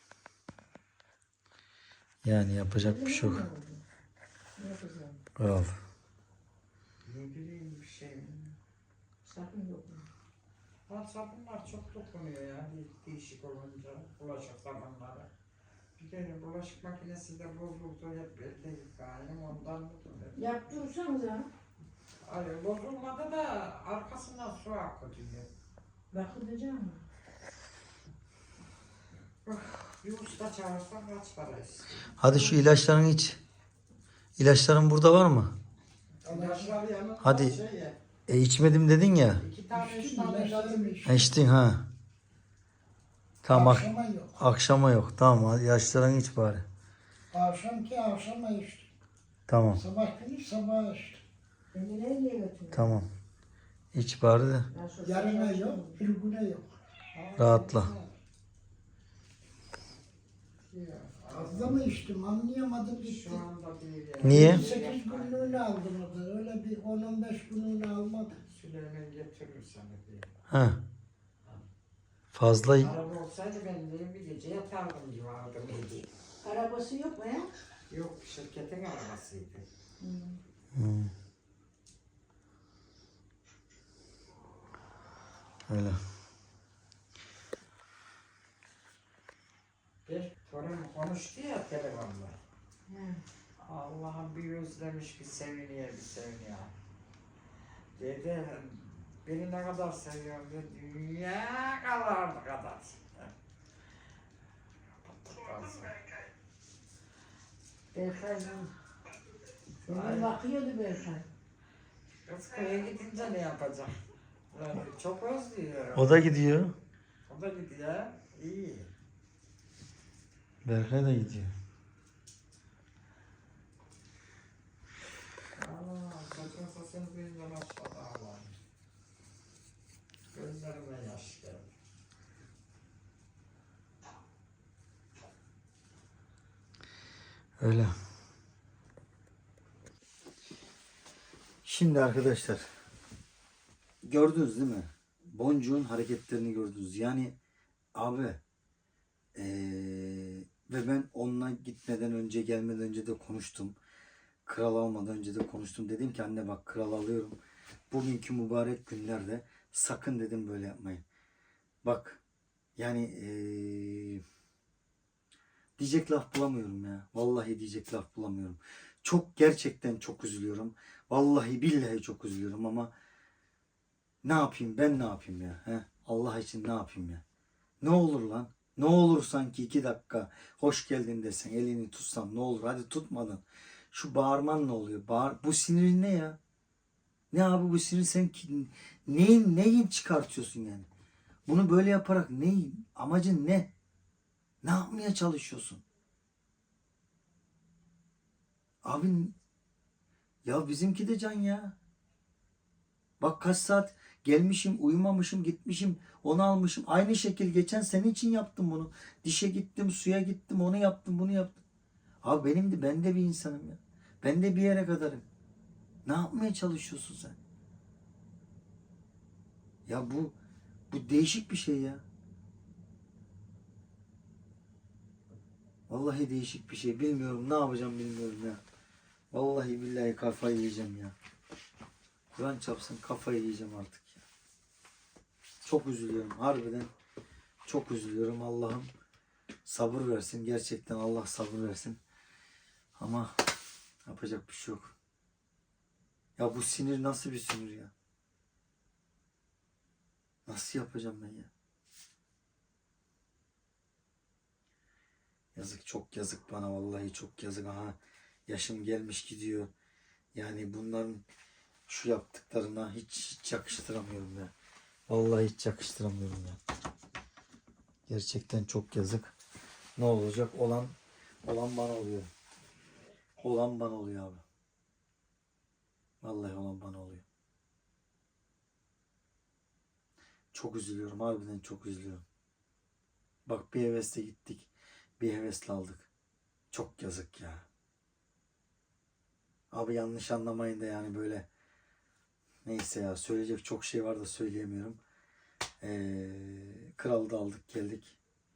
Yani yapacak bir şey yok. Al. Lan sabunlar çok dokunuyor ya de- değişik olunca bulaşık zamanları. Kere bulaşık makinesi de bozuldu hep elde yıkayım ondan mıdır? Yaptırsanız ha. Ay bozulmadı da arkasından su akıtıyor. Bakılacağım. Bir usta çağırsan kaç para istiyor? Hadi şu ilaçlarını iç. İlaçların burada var mı? İlaçlar yanında Hadi. şey ya, E içmedim dedin ya. iki tane üç tane ilaçlarım ilaç. içtim. İçtin ha. Tamam ak- Akşama yok. akşama yok. Tamam hadi ilaçlarını iç bari. Akşam ki akşama içtim. Tamam Sabah günü sabah içtim. Beni nereye götürüyor? tamam. İç bari de Yarına yok, bir güne yok. rahatla. Fazla mı içtim anlayamadım gitti. Şu anda değil ya. Niye? 8 günlüğünü aldım o da. Öyle bir 10-15 günlüğünü almadım. Süleyman getirir sana diye. Ha. Fazla Araba olsaydı ben de bir gece yatardım gibi aldım hediye. Arabası yok mu ya? Yok şirketin arabasıydı. öyle. Bir torun konuştu ya telefonla. Allah'ım bir özlemiş bir seviniyor bir seviniyor. Dedi beni ne kadar seviyorum dedi. Dünya kalardı kadar. Sordum Berkay. Berkay Senin bakıyordu Berkay. Kız köye gidince ne yapacak? Yani çok özlüyor. O da gidiyor. O da gidiyor. İyi. Berkay da gidiyor. Öyle. Şimdi arkadaşlar gördünüz değil mi? Boncuğun hareketlerini gördünüz. Yani abi eee, ve ben onunla gitmeden önce gelmeden önce de konuştum. Kral almadan önce de konuştum. Dedim ki anne bak kral alıyorum. Bugünkü mübarek günlerde sakın dedim böyle yapmayın. Bak yani eee Diyecek laf bulamıyorum ya. Vallahi diyecek laf bulamıyorum. Çok gerçekten çok üzülüyorum. Vallahi billahi çok üzülüyorum ama ne yapayım ben ne yapayım ya? He? Allah için ne yapayım ya? Ne olur lan? Ne olur sanki iki dakika hoş geldin desen elini tutsan ne olur? Hadi tutmadın. Şu bağırman ne oluyor? Bağır, bu sinirin ne ya? Ne abi bu sinir sen ki, neyin neyin çıkartıyorsun yani? Bunu böyle yaparak neyin? Amacın ne? Ne yapmaya çalışıyorsun? Abi ya bizimki de can ya. Bak kaç saat gelmişim, uyumamışım, gitmişim, onu almışım. Aynı şekil geçen senin için yaptım bunu. Dişe gittim, suya gittim, onu yaptım, bunu yaptım. Abi benim de ben de bir insanım ya. Ben de bir yere kadarım. Ne yapmaya çalışıyorsun sen? Ya bu bu değişik bir şey ya. Vallahi değişik bir şey. Bilmiyorum ne yapacağım bilmiyorum ya. Vallahi billahi kafayı yiyeceğim ya. Kur'an çapsın kafayı yiyeceğim artık ya. Çok üzülüyorum harbiden. Çok üzülüyorum Allah'ım. Sabır versin. Gerçekten Allah sabır versin. Ama yapacak bir şey yok. Ya bu sinir nasıl bir sinir ya? Nasıl yapacağım ben ya? Yazık çok yazık bana vallahi çok yazık. Aha yaşım gelmiş gidiyor. Yani bunların şu yaptıklarına hiç, hiç yakıştıramıyorum ya. Vallahi hiç yakıştıramıyorum ya. Gerçekten çok yazık. Ne olacak? Olan olan bana oluyor. Olan bana oluyor abi. Vallahi olan bana oluyor. Çok üzülüyorum. Harbiden çok üzülüyorum. Bak bir hevesle gittik. Bir hevesle aldık. Çok yazık ya. Abi yanlış anlamayın da yani böyle neyse ya söyleyecek çok şey var da söyleyemiyorum. Ee, kralı da aldık geldik.